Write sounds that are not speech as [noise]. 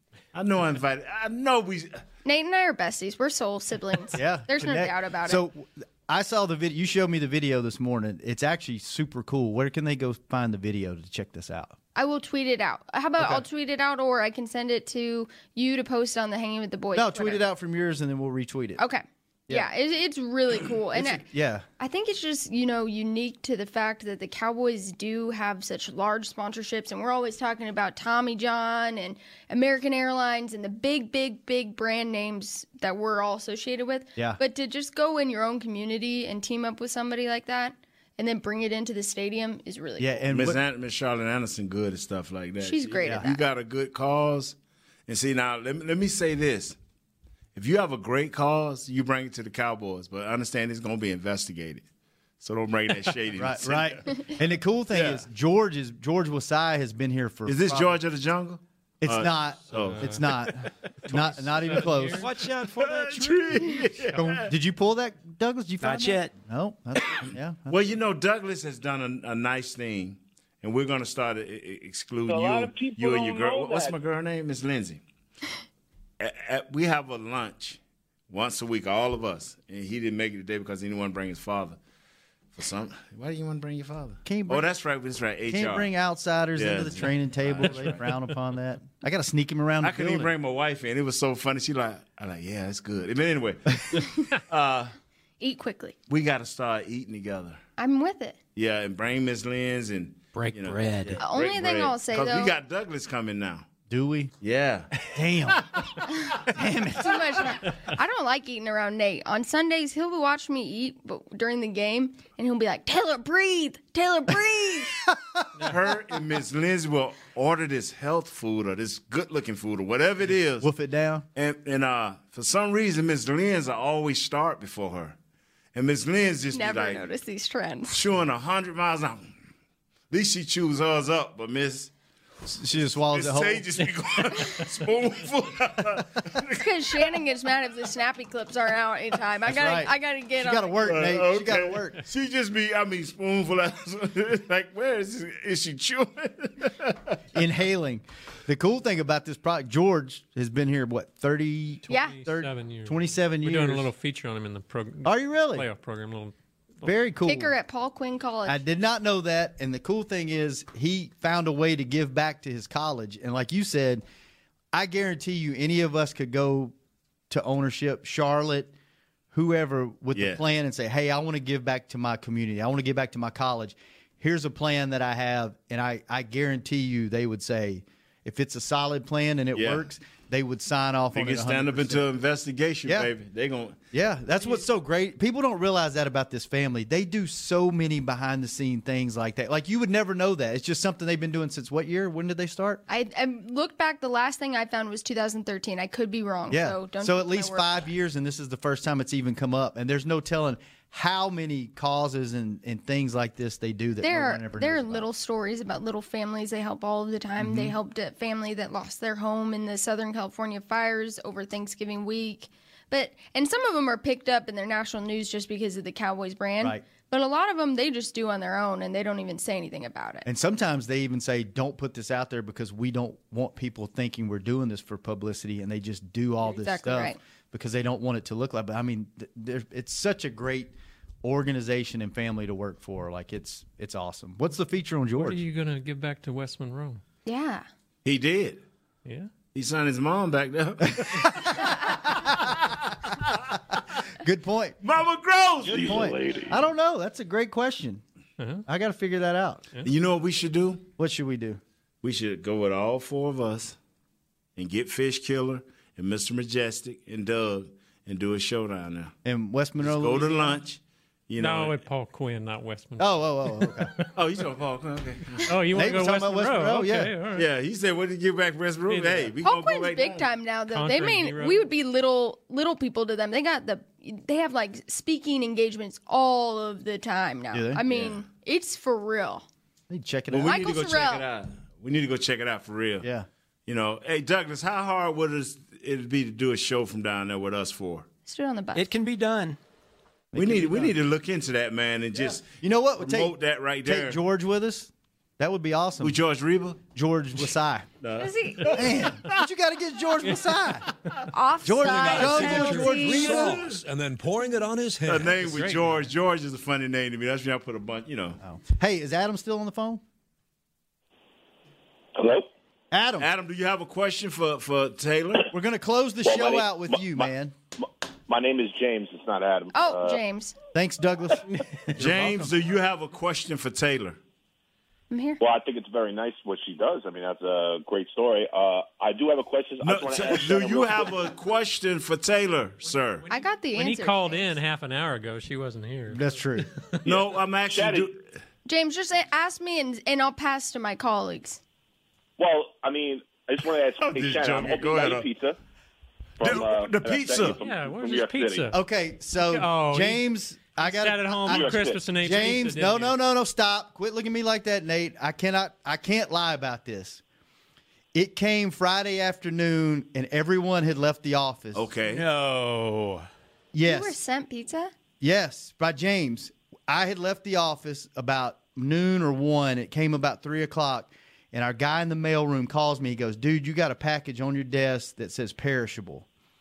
I know I invited. I know we. are. Nate and I are besties. We're soul siblings. [laughs] Yeah. There's no connect. doubt about so, it. w- I saw the video. You showed me the video this morning. It's actually super cool. Where can they go find the video to check this out? I will tweet it out. How about Okay. I'll tweet it out, or I can send it to you to post on the Hanging with the Boys. no, Twitter. tweet it out from yours and then we'll retweet it. Okay. Yeah. Yeah, it, it's really cool, and I, Yeah. I think it's just you know unique to the fact that the Cowboys do have such large sponsorships, and we're always talking about Tommy John and American Airlines and the big, big, big brand names that we're all associated with. Yeah. But to just go in your own community and team up with somebody like that, and then bring it into the stadium is really yeah, cool. and Miss, An- Miss Charlotte Anderson, good at stuff like that. She's great You, at you got a good cause, and see now. Let me, let me say this: if you have a great cause, you bring it to the Cowboys, but understand it's going to be investigated. So don't bring that shadiness. right, in right. there. [laughs] And the cool thing Yeah. is George is George Wasai has been here for. Is this probably- George of the Jungle? It's Uh, not. oh. It's [laughs] not. [laughs] not not even close. Watch out for that tree. Don't- Did you pull that, Douglas? Did you find that? Not yet. No. That's- yeah. Well, you know, Douglas has done a, a nice thing, and we're going to start uh, uh, excluding A you, lot and- of people you and your don't girl. know What's that. my girl name? Miss Lindsay. A- a- we have a lunch once a week, all of us, and he didn't make it today because he didn't want to bring his father. For some, why do you want to bring your father? Can't oh, bring- that's right. That's right. HR. Can't bring outsiders Yeah. into the training table. That's they right. frown upon that. I got to sneak him around. I the couldn't even building. bring my wife in. It was so funny. She like, I like, yeah, it's good. But [laughs] anyway, uh, Eat quickly. we got to start eating together. I'm with it. Yeah, and bring Miss Lynn's and break bread. The only thing I'll say, though- we got Douglas coming now. Do we? Yeah. [laughs] Damn. Too much. I don't like eating around Nate. On Sundays, he'll watch me eat, but during the game, and he'll be like, "Taylor, breathe. Taylor, breathe." [laughs] Her and Miss Lynn's will order this health food or this good looking food or whatever it is. Wolf it down. And and uh for some reason Miss Lynn's I always start before her. And Miss Lynn's just Never be like notice these trends. chewing hundred miles an hour. At least she chews hers up, but Miss she just swallows Miss it whole. Tay just be [laughs] going spoonful. Because Shannon gets mad if the snappy clips are out anytime. I That's gotta, right. I gotta get. on it. Uh, Nate. She gotta okay. She just be, I mean, spoonful. [laughs] of- like, where is this? is she chewing? inhaling. The cool thing about this product, George has been here what 30 Yeah. 27 years. 27 We're years. Oh, doing a little feature on him in the program. Are you really? Playoff program. Little. very cool. Kicker at Paul Quinn College. I did not know that and the cool thing is he found a way to give back to his college and like you said, I guarantee you any of us could go to ownership Charlotte whoever with Yeah. the plan and say, "Hey, I want to give back to my community. I want to give back to my college. Here's a plan that I have." And I I guarantee you they would say if it's a solid plan and it Yeah. works, they would sign off They on can it. stand up 100%. into investigation, Yeah. baby. They going to Yeah, that's what's so great. People don't realize that about this family. They do so many behind the scene things like that. Like you would never know that. It's just something they've been doing since what year? When did they start? I, I looked back. The last thing I found was 2013. I could be wrong. Yeah. So don't. at take my least word. five years, and this is the first time it's even come up. And there's no telling how many causes and, and things like this they do that there no are one ever there are knows. little stories about little families they help all of the time. They Mhm. helped a family that lost their home in the Southern California fires over Thanksgiving week. But and some of them are picked up in their national news just because of the Cowboys brand. Right. But a lot of them they just do on their own and they don't even say anything about it. And sometimes they even say, "Don't put this out there because we don't want people thinking we're doing this for publicity," and they just do all this exactly stuff right. because they don't want it to look like. But I mean, th- there- it's such a great organization and family to work for. Like it's it's awesome. What's the feature on What are George? you going to give back to West Monroe? Yeah. He did. Yeah. He signed his mom back there. Good point. [laughs] Mama Gross. Good point. I don't know. That's a great question. Uh-huh. I got to figure that out. You know what we should do? What should we do? We should go with all four of us and get Fish Killer and Mr. Majestic and Doug and do a show down there. And West Monroe. Go to Louisiana? lunch. You no, know, with Paul Quinn, not Westman. Oh, oh, oh, [laughs] okay. oh, you talking Paul Quinn? Okay. Oh, you want to Nate go Westman, was talking about Row? Westbrook? okay, yeah, all right. yeah. He said, "What did you give back Westbrook?" Yeah. Hey, we Paul gonna go Quinn's back big time now, though. They Conquering mean hero. we would be little little people to them. They got the they have like speaking engagements all of the time now. Do they? I mean, it's for real. Need to check it Well, out. we Michael need to go Sorrell. check it out. We need to go check it out for real. Yeah. You know, hey Douglas, how hard would it it be to do a show from down there with us for? Stood on the bus. It can be done. we need we need to look into that man and just you know what promote that right there. Take George with us. That would be awesome. With George Reba? George Wasai. Uh, No. [laughs] Man, but you got to get [laughs] George Wasai. Offside. Jordan got a penalty. George Reed. Sauce, and then pouring it on his head. A name with George. George is a funny name to me. That's when I put a bunch. You know. Hey, is Adam still on the phone? Hello. Adam. Adam, do you have a question for for Taylor? We're gonna close the Well, my show name- out with my- you, my- man. My name is James. It's not Adam. Oh, Uh, James, Thanks, [laughs] Douglas. James, do you have a question for Taylor? I'm here. Well, I think it's very nice what she does. I mean, that's a great story. Uh, I do have a question. I No, just want to t- ask do Shannon you real have a question for Taylor, sir? I got the When he answer. called in half an hour ago, she wasn't here. That's true. no, I'm actually. Do- James, just a- ask me, and and I'll pass to my colleagues. Well, I mean, I just want to ask hey, just Shannon, I'm joking. hoping Go you got ahead, your uh, pizza. From, uh, the, the pizza. Yeah, where's his pizza? Okay, so [laughs] Oh, he- James, I he got sat at home on Christmas and ate James, pizza, no, didn't no, no, no, stop! Quit looking at me like that, Nate. I cannot, I can't lie about this. It came Friday afternoon, and everyone had left the office. Okay. No. You Yes. were sent pizza. Yes, by James. I had left the office about noon or one. It came about three o'clock, and our guy in the mailroom calls me. He goes, "Dude, you got a package on your desk that says perishable,"